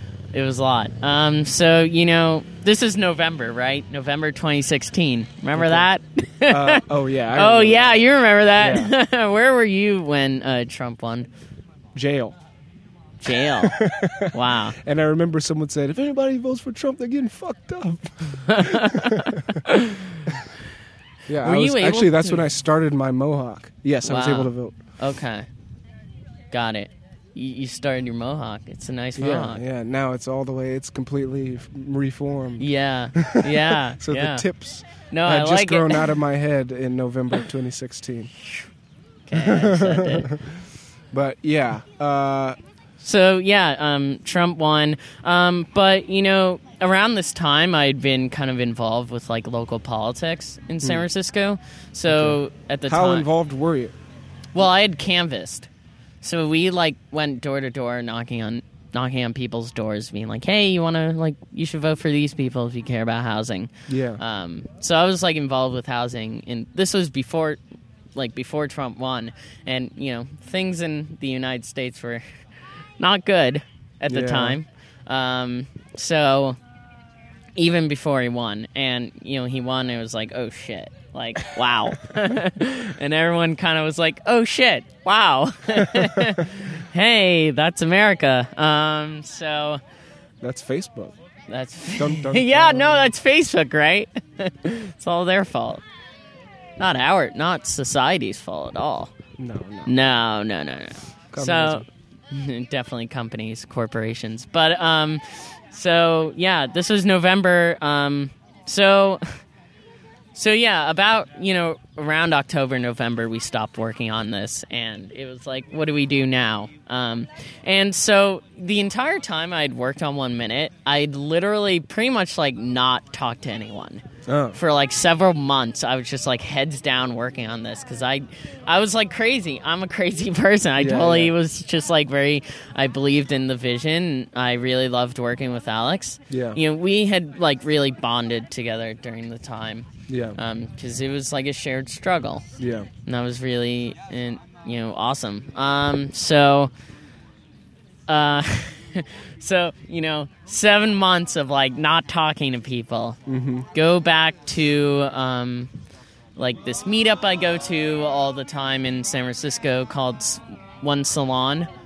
it was a lot. Um, so you know, this is November, right? November 2016. Remember that? Uh, oh yeah. I oh remember yeah, you remember that? Where were you when uh, Trump won? that. Jail. Jail. wow. And I remember someone said, if anybody votes for Trump, they're getting fucked up. yeah, Were I you was, able actually, that's to- when I started my mohawk. Yes, I was Wow. able to vote. Okay. Got it. You, you started your mohawk. It's a nice mohawk. Yeah, yeah. Now it's all the way. It's completely f- reformed. Yeah, yeah. So yeah. the tips No, I had just like grown it. out of my head in November of 2016. Okay, I accept it. But yeah, uh, so yeah, um, Trump won. Um, but you know, around this time, I had been kind of involved with like local politics in San Francisco. So at the Hmm. how time, involved were you? well, I had canvassed. So we like went door to door, knocking on knocking on people's doors, being like, "Hey, you want to like you should vote for these people if you care about housing." Yeah. Um, so I was like involved with housing, and this was before, like before Trump won, and you know things in the United States were not good at the Yeah. time. Um, so even before he won, and you know he won, it was like oh shit, like wow, and everyone kind of was like oh shit, wow, hey, that's America. Um, so. That's Facebook. That's Dun, dun, yeah, dun. no, that's Facebook, right? it's all their fault. Not our, not society's fault at all. No, no. No, no, no, no. So Communism. definitely companies, corporations. But um so yeah, this was November. Um so so yeah, about, you know, around October, November we stopped working on this and it was like, what do we do now? Um and so the entire time I'd worked on one minute, I'd literally pretty much like not talked to anyone Oh. for like several months i was just like heads down working on this because i i was like crazy i'm a crazy person i Yeah, totally yeah. was just like very i believed in the vision i really loved working with alex Yeah. you know we had like really bonded together during the time Yeah, uh, because it was like a shared struggle yeah. and that was really and you know awesome um so uh so you know seven months of like not talking to people go back to um like this meetup i go to all the time in san francisco called S- one salon